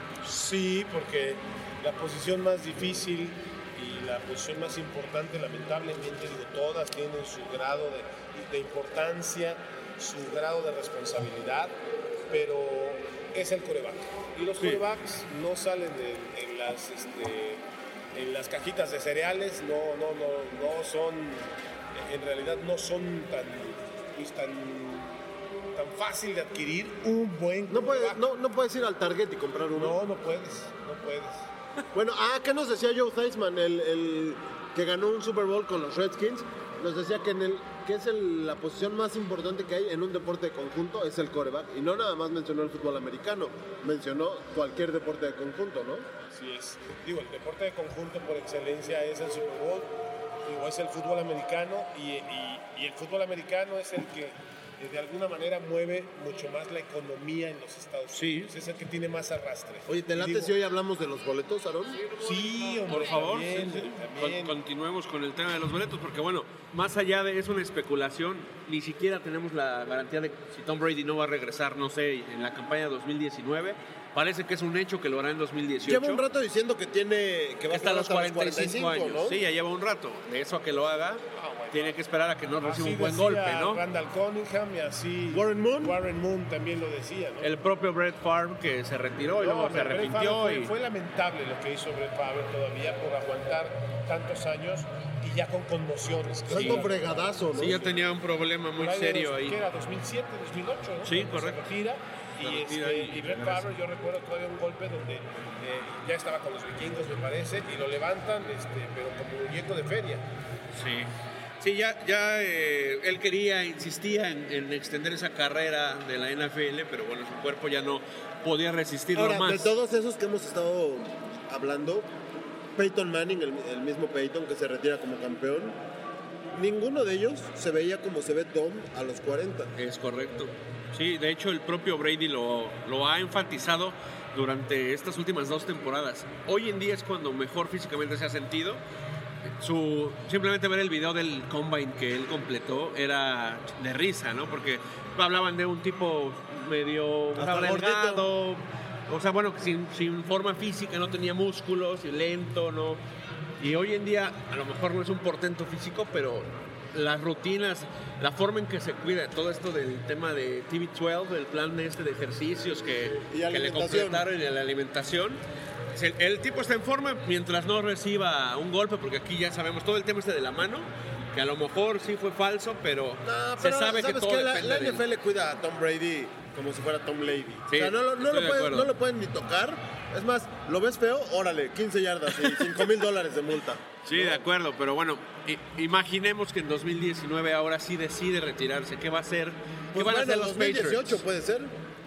Sí, porque la posición más difícil la posición más importante, lamentablemente, digo, todas tienen su grado de, de importancia, su grado de responsabilidad, pero es el coreback. Y los corebacks no salen de- en, las, este, en las cajitas de cereales, no, no, no, no son, en realidad no son tan, pues, tan, tan fácil de adquirir un buen No puedes, no, no puedes ir al Target y comprar uno. No, no puedes, no puedes. Bueno, ah, ¿qué nos decía Joe Theismann, el, el que ganó un Super Bowl con los Redskins? Nos decía que en el que es la posición más importante que hay en un deporte de conjunto es el coreback. Y no nada más mencionó el fútbol americano, mencionó cualquier deporte de conjunto, ¿no? Así es. Digo, el deporte de conjunto por excelencia es el Super Bowl, digo, es el fútbol americano y, y- el fútbol americano es el que de alguna manera mueve mucho más la economía en los Estados Unidos. Es el que tiene más arrastre. Oye, ¿te Y late digo, si hoy hablamos de los boletos, Aarón? Sí, hombre, Por favor, también, sí, sí. también. Con- continuemos con el tema de los boletos, porque bueno, más allá de es una especulación, ni siquiera tenemos la garantía de si Tom Brady no va a regresar, no sé, en la campaña 2019. Parece que es un hecho que lo hará en 2018. Lleva un rato diciendo que tiene que va a hasta estar los 45, años. ¿no? Sí, ya lleva un rato. De eso a que lo haga, tiene que esperar a que no reciba Así un buen decía golpe, ¿no? Randall Cunningham y así. Warren Moon. Warren Moon también lo decía, ¿no? El propio Brett Favre que se retiró y No, luego se arrepintió. Favre y... fue, fue lamentable lo que hizo Brett Favre todavía por aguantar tantos años y ya con conmociones. que Algo sí. fregadazo, ¿no? Sí, ya tenía un problema muy serio ahí. ¿qué era? 2007, 2008, ¿no? Sí, Cuando correcto. Se retira. Y, este, y- y Brett Favre, yo recuerdo todavía un golpe donde eh, ya estaba con los vikingos, me parece, y lo levantan, este, pero como muñeco de feria. Sí. Sí, ya, ya eh, él quería, insistía en, en extender esa carrera de la NFL, pero bueno, su cuerpo ya no podía resistirlo Ahora, más. de todos esos que hemos estado hablando, Peyton Manning, el, el mismo Peyton que se retira como campeón, ninguno de ellos se veía como se ve Tom a los 40. Es correcto. Sí, de hecho el propio Brady lo, lo ha enfatizado durante estas últimas dos temporadas. Hoy en día es cuando mejor físicamente se ha sentido. Su, simplemente ver el video del combine que él completó era de risa, ¿no? Porque hablaban de un tipo medio delgado, o sea, bueno, sin, sin forma física, no tenía músculos, y lento, ¿no? Y hoy en día a lo mejor no es un portento físico, pero las rutinas, la forma en que se cuida, todo esto del tema de TV12, el plan este de ejercicios que, que le completaron y de la alimentación. El, el tipo está en forma mientras no reciba un golpe, porque aquí ya sabemos todo el tema este de la mano, que a lo mejor sí fue falso, pero, No, se pero sabe que ¿sabes todo qué? La, la de. NFL cuida a Tom Brady como si fuera Tom Lady. Sí, o sea, no, no estoy lo de pueden, no lo pueden ni tocar. Es más, ¿lo ves feo? Órale, 15 yardas y 5 mil dólares de multa. Sí, de acuerdo, pero bueno, imaginemos que en 2019 ahora sí decide retirarse. ¿Qué va a hacer? ¿Qué Pues van a hacer los 2018 Patriots? puede ser.